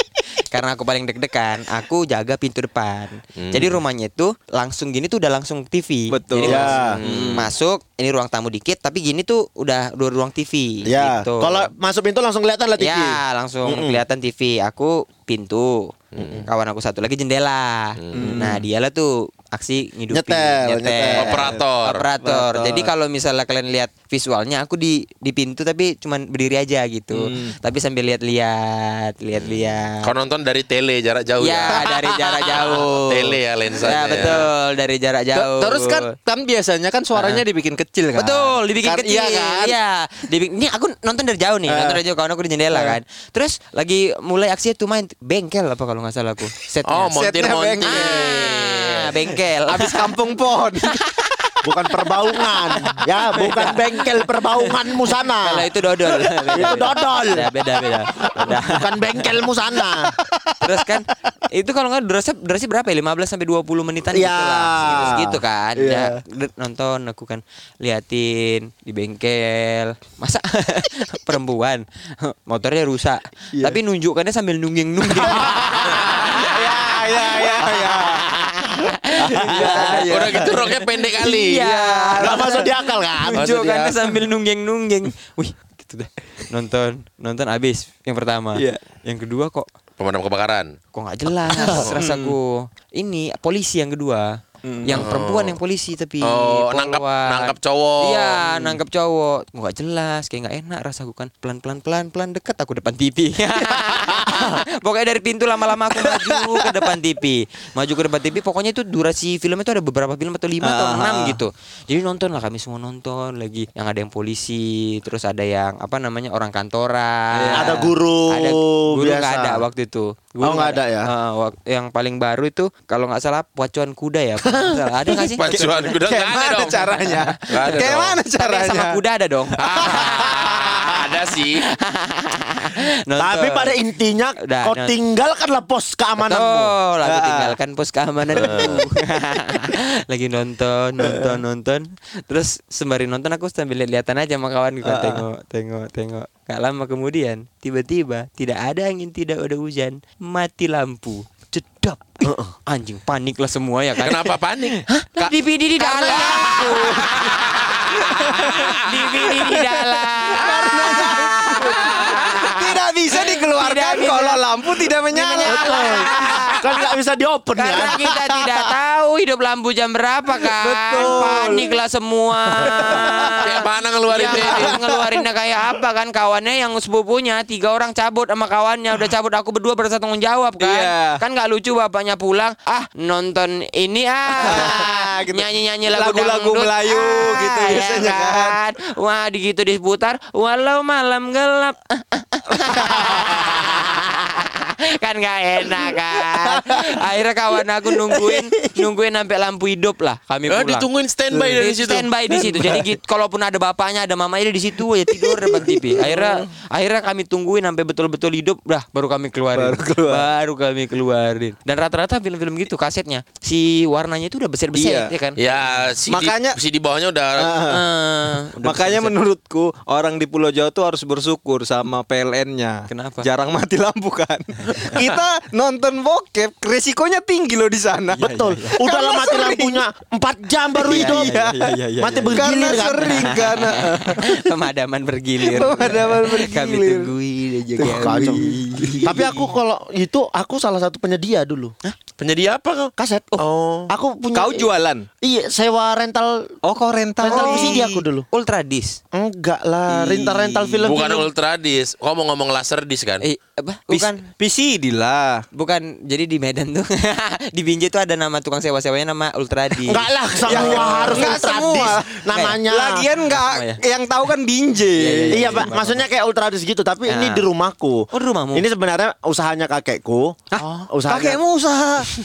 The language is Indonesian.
Karena aku paling deg-degan, aku jaga pintu depan. Jadi rumahnya itu langsung gini tuh udah langsung TV. Betul. Jadi Iya. mas- hmm, masuk, ini ruang tamu dikit, tapi gini tuh udah dua ruang TV. Ya, gitu. kalau masuk pintu langsung kelihatan lah TV. Ya langsung kelihatan TV Aku pintu Kawan aku satu lagi jendela Nah dialah tuh aksi ngidupin Nyetel, nyetel. Operator. Operator. Jadi kalau misalnya kalian lihat visualnya Aku di di pintu tapi cuman berdiri aja gitu Mm. Tapi sambil lihat-lihat Lihat-lihat Kau nonton dari tele jarak jauh Iya, Ya ya. dari jarak jauh Tele ya lensanya Ya ya. betul dari jarak jauh terus kan kan biasanya kan suaranya dibikin kecil kan Betul, dibikin Kan- kecil. iya kan Iya. Dibikin, ini aku nonton dari jauh nih, nonton dari jauh kawan aku di jendela kan. Terus lagi mulai aksi itu main bengkel apa kalau nggak salah aku. Setnya. Oh, montir Setnya montir. bengkel. ah, bengkel. habis kampung pon Bukan perbaungan. ya, bukan bengkel perbaunganmu sana. Iya. Kalau itu dodol. Itu dodol. Beda beda beda. beda. Bukan bengkelmu sana. Terus kan itu kalau nggak durasi durasi berapa ya? 15 sampai 20 menitan Iya. gitu lah. Segitu, segitu kan. Iya. Nah, d- nonton aku kan liatin di bengkel. Masa perempuan motornya rusak. Tapi nunjukkannya sambil nungging-nungging. ya ya ya ya Ah, Udah iya. udah gitu roknya pendek kali. Iya. Enggak masuk di akal kan? Nunjukkannya sambil nungging-nungging. Wih, gitu deh. Nonton, nonton abis yang pertama. Iya. Yang kedua kok Pemadam kebakaran. kok nggak jelas Hmm. rasaku. Ini polisi yang kedua. Yang perempuan yang polisi tapi Oh, nangkap polwan. nangkap cowok. Iya, nangkep cowok. Kok nggak jelas, kayak nggak enak rasaku kan. Pelan-pelan pelan-pelan deket aku depan TV. pokoknya dari pintu lama-lama aku maju ke depan TV. Maju ke depan TV, pokoknya itu durasi filmnya itu ada beberapa film atau lima atau Ah. enam gitu. Jadi nonton lah kami semua nonton lagi. Yang ada yang polisi, terus ada yang apa namanya orang kantoran. Ada guru Ada guru nggak biasa. ada waktu itu. Guru Oh, nggak nggak ada ya? Eh, wak- yang paling baru itu kalau nggak salah pacuan kuda ya. Kalau nggak salah. ada nggak sih? Pacuan kuda Iya. nggak Kayak ada mana dong. caranya? Nggak ada Kayak dong. mana Tapi yang caranya? sama kuda ada dong. Ah, ada sih. Nonton. Tapi pada intinya Udah, kau udah. tinggalkanlah pos keamananmu. Betul, aku Ah. Eh. tinggalkan pos keamanan Lagi nonton, nonton, nonton Terus sembari nonton aku sambil lihat-lihatan aja sama kawan Ah, Gua Tengok, tengok, tengok Gak lama kemudian, tiba-tiba tidak ada angin, tidak ada hujan Mati lampu Jedap Ih, Anjing, panik lah semua ya kan Kenapa panik? Lah, DVD di dalam DVD di dalam Tidak bisa dikeluarkan Tidak bisa. kalau lampu tidak menyala. Betul. kan nggak bisa diopen ya. Karena kita tidak tahu hidup lampu jam berapa kan. Betul. Paniklah semua. Kayak mana Iya. ngeluarin Yang ini? Iya, ngeluarinnya kayak apa kan kawannya yang sepupunya tiga orang cabut sama kawannya udah cabut aku berdua berasa tanggung jawab kan Iya. kan nggak lucu bapaknya pulang ah nonton ini ah Gitu. nyanyi nyanyi lagu Lagu-lagu dangdut, Melayu ah, gitu ya biasanya kan. kan wah digitu diputar walau malam gelap kan nggak enak kan akhirnya kawan aku nungguin nungguin sampai lampu hidup lah Eh, kami pulang ditungguin standby dari situ. standby di situ jadi gitu, kalaupun ada bapaknya ada mamanya di situ ya tidur depan TV akhirnya akhirnya kami tungguin sampai betul-betul hidup dah baru kami keluarin baru, kami keluarin dan rata-rata film-film gitu kasetnya si warnanya itu udah besar-besar Iya. ya kan Ya, si Makanya- di, si di bawahnya udah Ah. Ah. Eh, udah Makanya besar-besar. menurutku orang di Pulau Jawa tuh harus bersyukur sama PLN-nya. Kenapa? Jarang mati lampu kan. Kita nonton bokep resikonya tinggi loh di sana. Ya, Betul. Udah Karena lama mati sering. lampunya 4 jam baru Iya, hidup. iya, iya, iya, iya. Mati Karena bergilir kan. sering karena pemadaman bergilir Pemadaman bergilir. kami tungguin aja kami. Tapi aku kalau itu aku salah satu penyedia dulu. penyedia apa kau? Kaset. Oh. Aku punya kau jualan. Iya, sewa rental Oh, kau rental. rental Oh. VCD aku dulu. ultra disc Enggak lah, rental rental film. Bukan film. ultradis. Kau mau ngomong laser dis kan? eh apa Bis- bukan PCD lah. Bukan, jadi di Medan tuh di Binjai tuh ada nama tukang sewa-sewanya nama Ultradi. Enggak lah, semua Iya. harus Ya, enggak ultra semua. disc namanya. Lagian nggak Oh, iya. yang tahu kan Binje. Iya pak, maksudnya kayak ultra disc gitu, tapi ini Nah. di rumahku. Oh, di rumahmu. Ini sebenarnya usahanya kakekku. Hah? Usahanya, Kakekmu usaha.